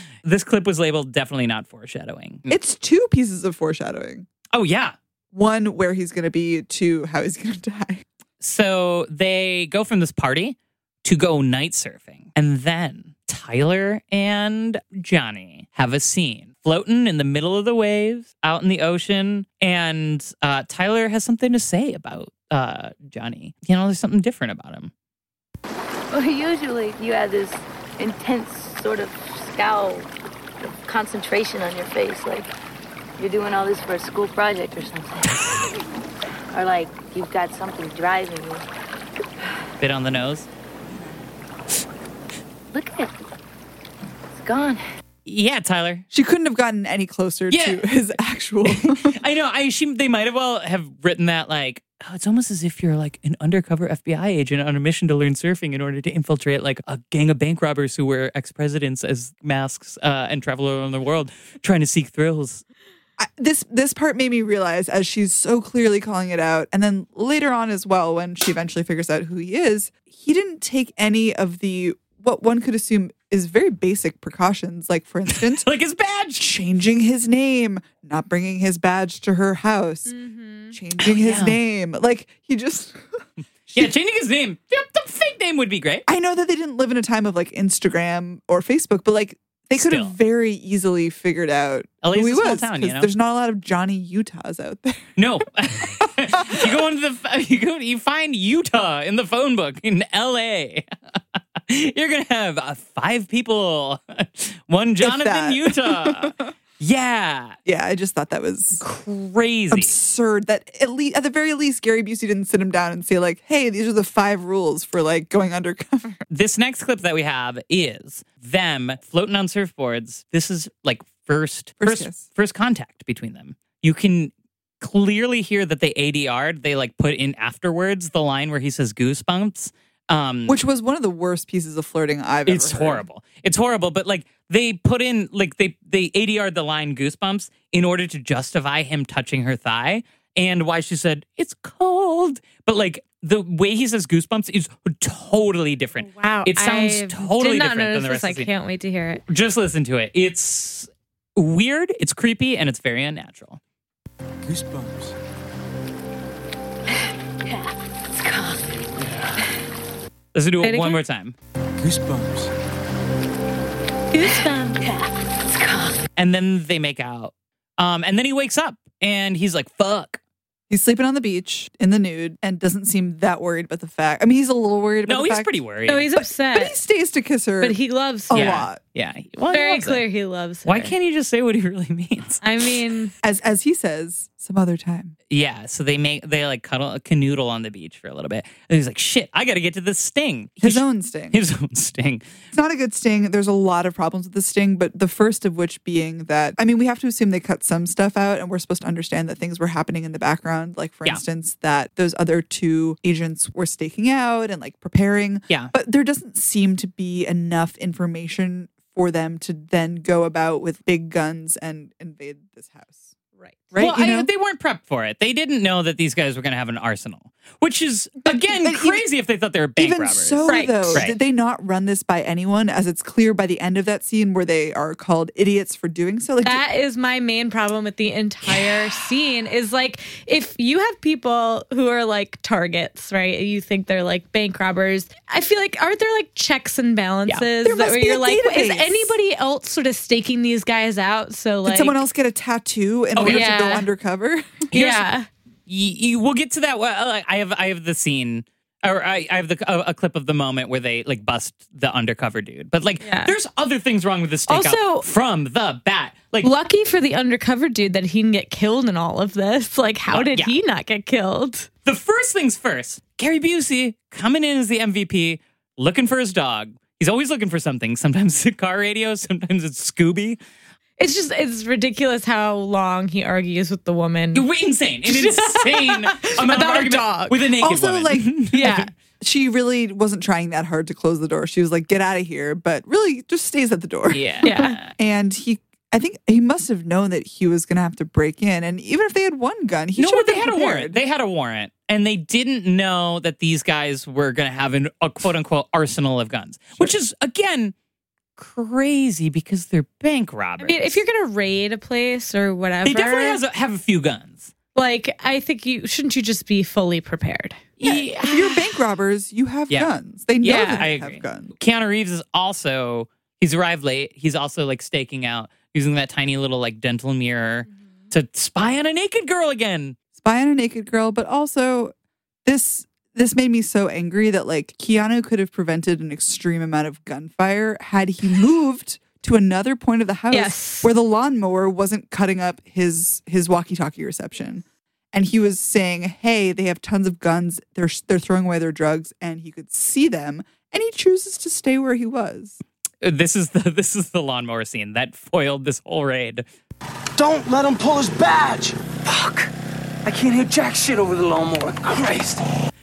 this clip was labeled definitely not foreshadowing. it's two pieces of foreshadowing. Oh yeah, One where he's gonna be, two how he's gonna die. So they go from this party to go night surfing. And then Tyler and Johnny have a scene floating in the middle of the waves out in the ocean. And uh, Tyler has something to say about uh, Johnny. You know, there's something different about him. Well, usually you have this intense sort of scowl of concentration on your face, like you're doing all this for a school project or something. or like you've got something driving you. Bit on the nose. Look at it. It's gone. Yeah, Tyler. She couldn't have gotten any closer Yeah. to his actual. I know. I assume they might have well have written that like, oh, it's almost as if you're like an undercover FBI agent on a mission to learn surfing in order to infiltrate like a gang of bank robbers who wear ex presidents as masks uh, and travel around the world trying to seek thrills. I- this this part made me realize as she's so clearly calling it out and then later on as well when she eventually figures out who he is he didn't take any of the what one could assume is very basic precautions like for instance Like his badge. changing his name not bringing his badge to her house Mm-hmm. changing his yeah. name like he just Yeah, changing his name. Yep, the fake name would be great. i know that they didn't live in a time of like instagram or facebook but like they could Still. have very easily figured out LA is who he a small was town, you 'cause know? there's not a lot of johnny utahs out there No. you go into the you go you find Utah in the phone book in LA. You're going to have uh, five people. One Jonathan that. Utah. yeah. yeah i just thought that was Crazy. absurd that at least at the very least Gary Busey didn't sit him down and say like, "Hey, these are the five rules for like going undercover." this next clip that we have is them floating on surfboards. This is like first First first kiss. first, contact between them. You can clearly hear that they ADR'd. They like put in afterwards the line where he says goosebumps. Um Which was one of the worst pieces of flirting I've it's ever heard. horrible. It's horrible, but like they put in like they they ADR'd the line goosebumps in order to justify him touching her thigh and why she said it's cold. But like the way he says goosebumps is totally different. Oh, Wow. It sounds I totally did not different notice than the this. rest I of the can't wait to hear it. Just listen to it. It's weird, it's creepy, and it's very unnatural. Goosebumps. Let's do Say it, it one again? more time. Goosebumps. And then they make out. Um, and then he wakes up and he's like, fuck. He's sleeping on the beach in the nude and doesn't seem that worried about the fact. I mean, he's a little worried about No, the he's fact- pretty worried. Oh, he's upset. But he stays to kiss her But he loves a her. Yeah. lot. Yeah. Well, he Very loves it. clear he loves her. Why can't he just say what he really means? I mean, As as he says, some other time. Yeah, so they make they like cuddle a canoodle on the beach for a little bit, and he's like, "Shit, I got to get to this sting." He His sh- own sting. his own sting. It's not a good sting. There's a lot of problems with the sting, but the first of which being that I mean, we have to assume they cut some stuff out and we're supposed to understand that things were happening in the background, like for Yeah. instance that those other two agents were staking out and like preparing. Yeah. But there doesn't seem to be enough information for them to then go about with big guns and invade this house. right. Right? well, You know? I, they weren't prepped for it. They didn't know that these guys were going to have an arsenal, which is again but even- crazy if they thought they were bank Even robbers. so, Right. though, Right. did they not run this by anyone? As it's clear by the end of that scene where they are called idiots for doing so. Like, That is my main problem with the entire scene is like if you have people who are like targets, right? You think they're like bank robbers. I feel like aren't there like checks and balances There must where be you're a like is database. anybody else sort of staking these guys out? So like Did someone else get a tattoo Oh, in order yeah. to go undercover? Yeah. you, you, we'll get to that. Well, like, I have I have the scene, or I, I have the a, a clip of the moment where they like bust the undercover dude. But like, Yeah. there's other things wrong with the stakeout Also- from the bat. Like, Lucky for the undercover dude that he didn't get killed in all of this. Like, how Well, did yeah. he not get killed? the first things first, Gary Busey coming in as the MVP, looking for his dog. He's always looking for something. Sometimes it's a car radio, sometimes it's Scooby. It's just it's ridiculous how long he argues with the woman. Insane, an insane amount of About a argument dog. with a naked also, woman. like, yeah. she really wasn't trying that hard to close the door. She was like, get out of here, but really just stays at the door. yeah, Yeah. And he, I think he must have known that he was going to have to break in. And even if they had one gun, he no, should but have they been had a prepared. warrant. They had a warrant, and they didn't know that these guys were going to have an, a quote unquote arsenal of guns, which is again crazy because they're bank I robbers. mean, if you're gonna raid a place or whatever, they definitely has a, have a few guns. like I think you shouldn't you just be fully prepared. Yeah. if you're bank robbers, you have Yeah. guns. They know Yeah, that I they agree. have guns. Keanu Reeves is also he's arrived late. He's also like staking out using that tiny little like dental mirror Mm-hmm. to spy on a naked girl again. spy on a naked girl, but also this this made me so angry that like Keanu could have prevented an extreme amount of gunfire had he moved to another point of the house Yes. where the lawnmower wasn't cutting up his his walkie-talkie reception. And he was saying, "Hey, they have tons of guns. They're they're throwing away their drugs." And he could see them, and he chooses to stay where he was. Uh, This is the this is the lawnmower scene that foiled this whole raid. Don't let him pull his badge. Fuck. I can't hear jack shit over the lawnmower. Christ.